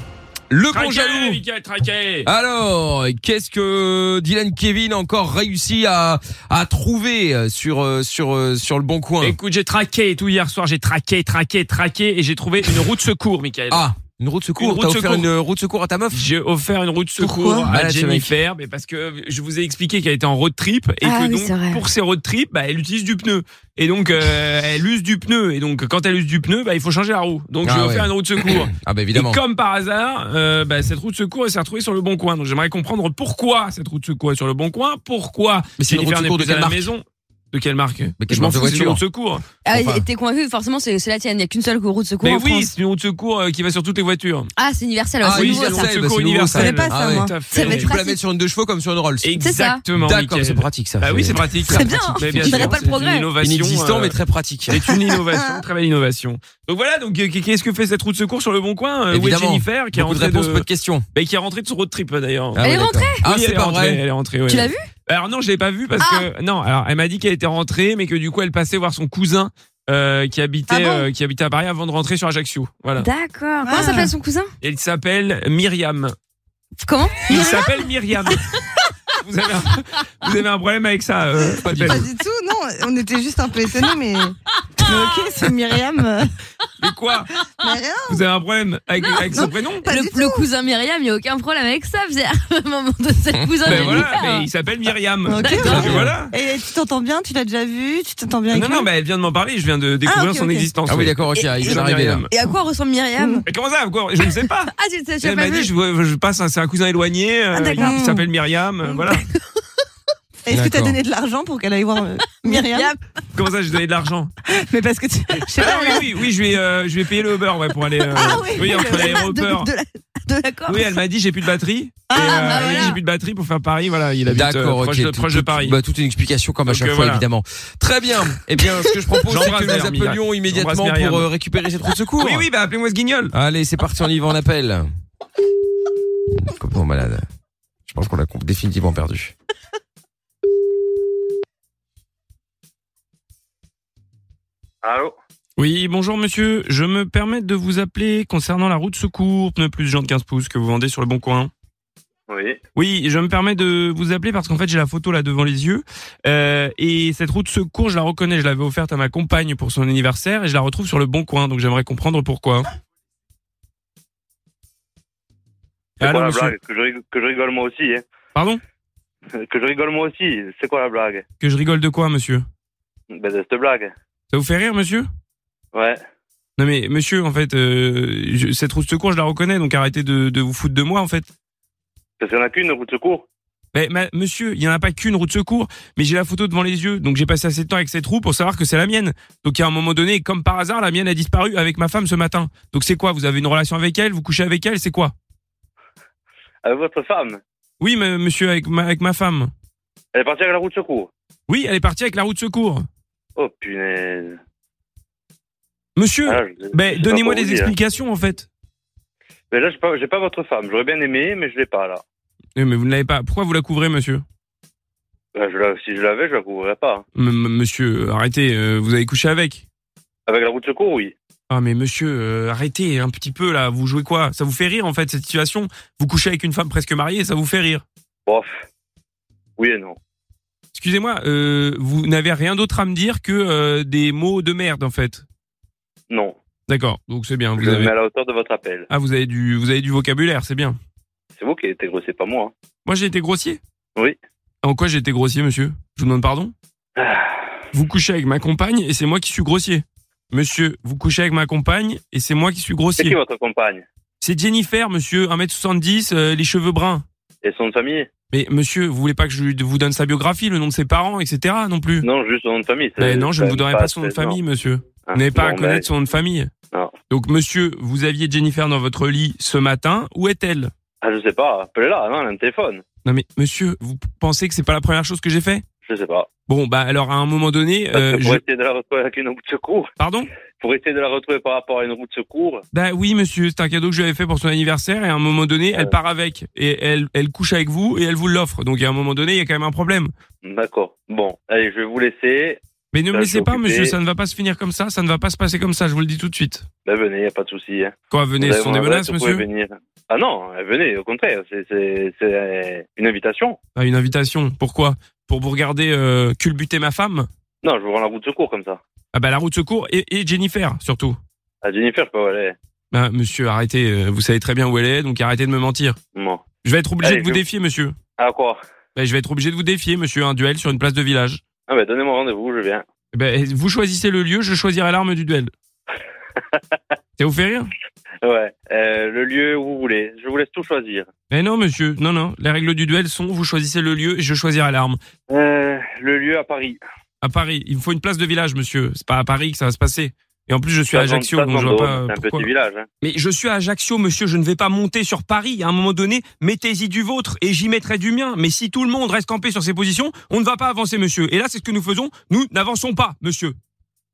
Le bon Traqué, jaloux. Ah, Mickaël, traqué. Alors, qu'est-ce que Dylan Kevin a encore réussi à, à trouver sur, euh, sur, euh, sur le bon coin Écoute, j'ai traqué et tout hier soir, j'ai traqué, traqué, traqué et j'ai trouvé une route secours, Michael. Ah, une roue de Une secours. roue T'as de offert secours. une euh, roue de secours à ta meuf J'ai offert une route secours Pourquoi à Malade, ce Jennifer, mais parce que je vous ai expliqué qu'elle était en road trip et Ah que oui, donc c'est vrai. pour ses road trips, bah, elle utilise du pneu et donc euh, elle use du pneu et donc quand elle use du pneu, bah, il faut changer la roue. Donc Ah j'ai offert ouais. une route secours. Ah bah évidemment. Et comme par hasard, euh, bah, cette roue de secours elle s'est retrouvée sur le bon coin. Donc j'aimerais comprendre pourquoi cette roue de secours est sur le bon coin, pourquoi Mais c'est une roue de Jennifer n'est secours de plus à quelle la marque maison. De quelle marque Mais quelle Je m'en marque de fous, c'est une voiture roue de secours. Ah, Enfin. T'es convaincu, forcément, c'est c'est la tienne. Il n'y a qu'une seule roue de secours Mais en oui, France. c'est une roue de secours euh, qui va sur toutes les voitures. Ah, c'est universel. ouais, Ah, c'est oui, nouveau, c'est ça. un universel, secours bah, c'est nouveau, universel. Je connais pas ça, Ah ouais. moi. Tout à Ça fait. va Tu être peux la pratique. mettre sur une deux chevaux comme sur une Rolls. Exactement. D'accord, Mickaël. c'est pratique ça. Bah oui, c'est pratique. C'est bien. Mais Je sûr, verrais pas le c'est progrès. Une innovation, Inexistant euh, mais très pratique. c'est une innovation, très belle innovation. Donc voilà, donc euh, qu'est-ce que fait cette roue de secours sur le bon coin Euh, Où est Évidemment. Jennifer qui est Beaucoup de rentrée réponses, peu de, de questions. bah, qui est rentrée de son road trip euh, d'ailleurs. Ah Elle ouais, est d'accord. rentrée Ah, Oui, elle c'est est pas rentrée, vrai. Elle est rentrée. ouais. Tu l'as vu Alors non, je l'ai pas vue parce que non. Alors elle m'a dit qu'elle était rentrée, mais que du coup elle passait voir son cousin euh, qui habitait Ah bon euh, qui habitait à Paris avant de rentrer sur Ajaccio. Voilà. Ah. D'accord. Comment s'appelle son cousin Et il s'appelle Myriam. Comment Il s'appelle Myriam. vous, avez un, vous avez un problème avec ça euh, Paul. Pas du tout, non. On était juste un peu étonnés, mais. mais ok, c'est Myriam. euh, Mais quoi Mais rien. Vous avez un problème avec, avec son prénom Ben Pas du le, tout. le cousin Myriam, il n'y a aucun problème avec ça. C'est à un moment de cette cousin Ben de voilà, Jennifer. mais il s'appelle Myriam. Ok, Donc d'accord. voilà. Et tu t'entends bien Tu l'as déjà vu Tu t'entends bien avec Non, non, lui bah, elle vient de m'en parler, je viens de découvrir ok, son ok. existence. Ah oui, oui. d'accord, ok, Et- il et- est Madame arrivé là. Myriam. Et à quoi ressemble Myriam Mais comment ça quoi Je ne sais pas. Ah, tu tu l'as Elle pas m'a dit, vu je, vois- je passe, un- c'est un cousin éloigné, euh, Ah, d'accord. il s'appelle Myriam, euh, voilà. Est-ce que t'as D'accord. donné de l'argent pour qu'elle aille voir euh, Myriam Comment ça, j'ai donné de l'argent Mais parce que tu. Je sais Ah pas, oui, regarde. oui, oui, je vais, euh, je vais payer le Uber, ouais, pour aller. euh, Ah oui, oui, entre le- l'aéroport. de, de la, de la Corse. Oui, elle m'a dit, j'ai plus de batterie. Ah, et, euh, bah elle m'a dit, voilà. j'ai plus de batterie pour faire Paris, voilà, il habite euh, D'accord, ok. proche, de, tout- proche de tout- Paris. Bah, toute une explication comme à Donc, chaque euh, fois, voilà. évidemment. Très bien. Eh bien, ce que je propose, c'est J'embrasse que d'ailleurs nous appelions Myriam. immédiatement J'embrasse Myriam. pour euh, récupérer cette roue de secours. Oui, oui, bah appelez-moi ce guignol. Allez, c'est parti, on y va, on appelle. Complètement malade. Je pense qu'on l'a com- définitivement perdu. Allô Oui, bonjour monsieur. Je me permets de vous appeler concernant la route secours, pneu plus genre de 15 pouces que vous vendez sur le bon coin. Oui. Oui, je me permets de vous appeler parce qu'en fait j'ai la photo là devant les yeux Euh, et cette route secours, je la reconnais, je l'avais offerte à ma compagne pour son anniversaire et je la retrouve sur le bon coin, donc j'aimerais comprendre pourquoi. C'est Allô, quoi la monsieur. blague que je, rigole, que je rigole moi aussi. Hein. Pardon Que je rigole moi aussi. C'est quoi la blague Que je rigole de quoi, monsieur Ben, de cette blague. Ça vous fait rire, monsieur Ouais. Non mais monsieur, en fait, euh, je- cette route secours, je la reconnais, donc arrêtez de, de vous foutre de moi, en fait. Parce qu'il n'y en a qu'une route de secours. Mais, Bah, ma- monsieur, il n'y en a pas qu'une roue de secours, mais j'ai la photo devant les yeux, donc j'ai passé assez de temps avec cette roue pour savoir que c'est la mienne. Donc à un moment donné, comme par hasard, la mienne a disparu avec ma femme ce matin. Donc c'est quoi Vous avez une relation avec elle Vous couchez avec elle C'est quoi Avec Euh, votre femme. Oui, mais, monsieur, avec ma, avec ma femme. Elle est partie avec la route de secours. Oui, elle est partie avec la roue de secours. Oh punaise. Monsieur, Ah, je- je sais Euh, ben, pas donnez-moi quoi vous des dire. explications en fait. Mais là, j'ai pas, j'ai pas votre femme. J'aurais bien aimé, mais je l'ai pas là. Eh, Mais vous ne l'avez pas. Pourquoi vous la couvrez, monsieur Ben, je la- si je l'avais, je la couvrirais pas. M- m- Monsieur, arrêtez, euh, vous avez couché avec. Avec la route de secours, oui. Ah mais monsieur, euh, arrêtez un petit peu là, vous jouez quoi Ça vous fait rire en fait cette situation Vous couchez avec une femme presque mariée, ça vous fait rire Bof. Oui et non. Excusez-moi, euh, vous n'avez rien d'autre à me dire que euh, des mots de merde en fait. Non. D'accord, donc c'est bien. Vous Je me mets avez... à la hauteur de votre appel. Ah, vous avez du, vous avez du vocabulaire, c'est bien. C'est vous qui avez été gros, c'est pas moi. hein. Moi j'ai été grossier. Oui. En quoi j'ai été grossier, monsieur Je vous demande pardon. Ah, Vous couchez avec ma compagne et c'est moi qui suis grossier. Monsieur, vous couchez avec ma compagne et c'est moi qui suis C'est qui grossier. votre compagne C'est Jennifer, monsieur, 1m70, euh, les cheveux bruns. Et son nom de famille Mais monsieur, vous voulez pas que je lui- vous donne sa biographie, le nom de ses parents, etc. non plus Non, juste son nom de famille. Eh c'est- non, je c'est ne vous donnerai pas son nom de c'est- non. famille, monsieur. Ah, Vous n'avez pas à bon, ben, connaître son nom de famille. Non. Donc, monsieur, vous aviez Jennifer dans votre lit ce matin. Où est-elle Ah, je sais pas, appelez-la, non, elle a un téléphone. Non, mais monsieur, vous pensez que c'est pas la première chose que j'ai fait Je Je sais pas. Bon, bah alors à un moment donné, Parce euh, que je- Pour essayer de la retrouver avec une roue de secours. pardon Pour essayer de la retrouver par rapport à une roue de secours. Bah oui, monsieur, c'est un cadeau que je lui avais fait pour son anniversaire et à un moment donné, elle part avec et elle, elle couche avec vous et elle vous l'offre. Donc à un moment donné, il y a quand même un problème. D'accord. Bon, allez, je vais vous laisser. Mais ne me Bah, je laissez suis pas, occupé. monsieur, ça ne va pas se finir comme ça, ça ne va pas se passer comme ça, je vous le dis tout de suite. Ben venez, y a pas de souci. Hein. Quoi, venez, Vous ce avez sont mon des adresse, menaces, vous pouvez monsieur venir. Ah non, euh, venez, au contraire, c'est- c'est c'est, euh, une invitation. Ah, Une invitation, pourquoi Pour vous regarder euh, culbuter ma femme Non, je vous rends la roue de secours comme ça. Ah bah la route de secours et, et Jennifer, surtout. À Jennifer, je peux aller. Bah monsieur, arrêtez, euh, vous savez très bien où elle est, donc arrêtez de me mentir. Bon. Je vais être obligé Allez, de vous je- défier, monsieur. Ah quoi Bah, je vais être obligé de vous défier, monsieur, un duel sur une place de village. Ah ben donnez-moi rendez-vous, je viens. Eh ben, vous choisissez le lieu, je choisirai l'arme du duel. Ça vous fait rire Ouais. Euh, le lieu où vous voulez. Je vous laisse tout choisir. Mais non, monsieur, non, non. Les règles du duel sont vous choisissez le lieu et je choisirai l'arme. Euh, le lieu à Paris. À Paris, il me faut une place de village, monsieur. C'est pas à Paris que ça va se passer. Et en plus, je suis à Place Ajaccio, Vendôme, donc je vois Place pas Vendôme, euh, C'est un pourquoi. petit village. Hein. Mais je suis à Ajaccio, monsieur, je ne vais pas monter sur Paris. À un moment donné, mettez-y du vôtre et j'y mettrai du mien. Mais si tout le monde reste campé sur ses positions, on ne va pas avancer, monsieur. Et là, c'est ce que nous faisons. Nous n'avançons pas, monsieur.